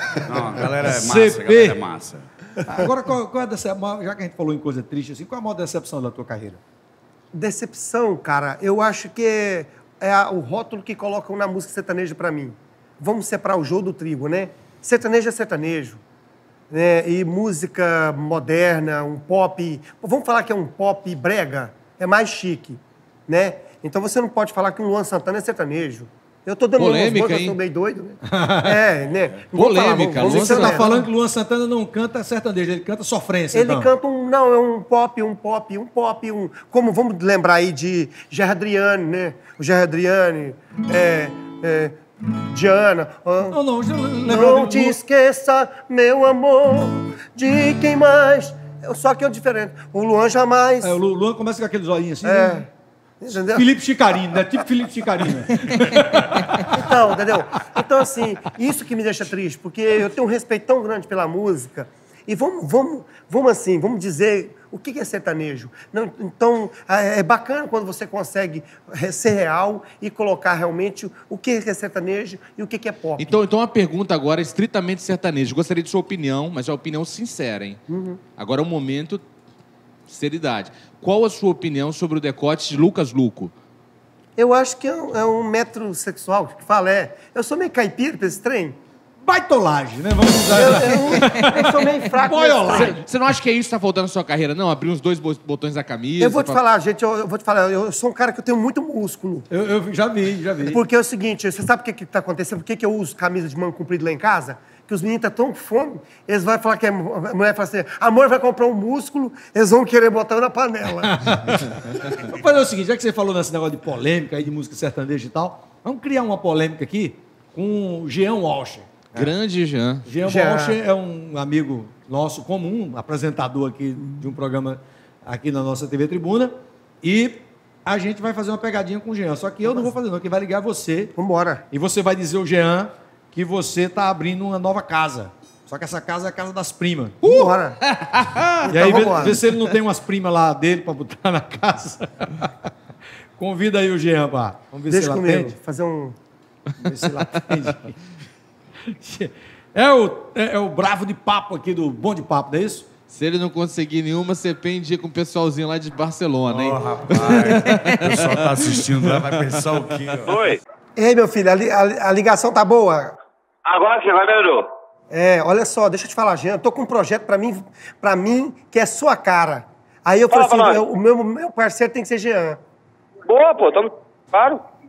Não, a galera é massa, CP. a galera é massa. Agora, qual, qual é a decepção? Já que a gente falou em coisa triste, assim, qual é a maior decepção da tua carreira? Decepção, cara, eu acho que é a- o rótulo que colocam na música sertaneja pra mim. Vamos separar o jogo do trigo, né? Sertanejo é sertanejo. Né? E música moderna, um pop. Vamos falar que é um pop brega? É mais chique, né? Então você não pode falar que um Luan Santana é sertanejo. Eu tô dando Polêmica, boas, eu sou meio doido, né? é, né? Não vou falar, Polêmica, vamos- vamos Você está honestos. falando que Luan Santana não canta sertanejo, ele canta sofrência. Ele então. canta um. Não, é um pop, um pop, um pop, um. Como vamos lembrar aí de Gerardriane, né? O Gerardriane, é, é, Diana. ah, Não, não, de te esqueça, meu amor, de quem mais. Eu- Só que é diferente. O Luan jamais. É, o Lu- Luan começa com aqueles olhinhos assim. É. né? Entendeu? Felipe Chicarino, né? Tipo Felipe Chicarino. né? Então, entendeu? Então, assim, isso que me deixa triste, porque eu tenho um respeito tão grande pela música. E vamos, vamos, vamos assim, vamos dizer o que é sertanejo. Não, então, é é bacana quando você consegue re- ser real e colocar realmente o que é sertanejo e o que é pop. Então, então, uma pergunta agora estritamente sertaneja. Gostaria de sua opinião, mas é uma opinião sincera, hein? Agora é o momento, seriedade. Qual a sua opinião sobre o decote de Lucas Luco? Eu acho que é um, é um metrosexual que fala, é. Eu sou meio caipira pra esse trem. Baitolagem, né? Vamos usar. Eu, eu- eu sou meio fraco. Boiolagem. Você, você não acha que é isso que está faltando na sua carreira, não? Abrir uns dois bo- botões da camisa? Eu vou te pra- falar, gente, eu, eu vou te falar, eu sou um cara que eu tenho muito músculo. Eu, eu já vi, já vi. Porque é o seguinte, você sabe o que que tá acontecendo? Por que, que eu uso camisa de manga comprida lá em casa? Que os meninos estão com fome, eles vão falar que a mulher fala assim, amor vai comprar um músculo, eles vão querer botar na panela. Vamos fazer o seguinte, já que você falou nesse negócio de polêmica aí, de música sertaneja e tal, vamos criar uma polêmica aqui com o Jean Walsh. Grande Jean. Jean Jean. Walsh é um amigo nosso comum, apresentador aqui de um programa aqui na nossa TV Tribuna, e a gente vai fazer uma pegadinha com o Jean. Só que eu não vou fazer não, quem vai ligar é você, Vambora. e você vai dizer ao Jean que você está abrindo uma nova casa. Só que essa casa é a casa das primas. Vambora. E aí, vê, vambora. vê se ele não tem umas primas lá dele para botar na casa. Convida aí o Jean, pá. Vamos ver Deixa se ele comigo, atende. fazer um... Vamos ver se ele atende. É o, é, é o bravo de papo aqui do Bom de Papo, não é isso? Se ele não conseguir nenhuma, você pendia com o pessoalzinho lá de Barcelona, hein? Ó, rapaz, o pessoal tá assistindo lá, vai pensar o quê? ó? Oi. Ei, meu filho, a, li- a- a ligação tá boa? Agora sim, vai, Pedro. É, olha só, deixa eu te falar, Jean, eu tô com um projeto pra mim, pra mim que é sua cara. Aí eu falei Fala assim, eu- o meu, meu parceiro tem que ser Jean. Boa, pô, tamo. Claro.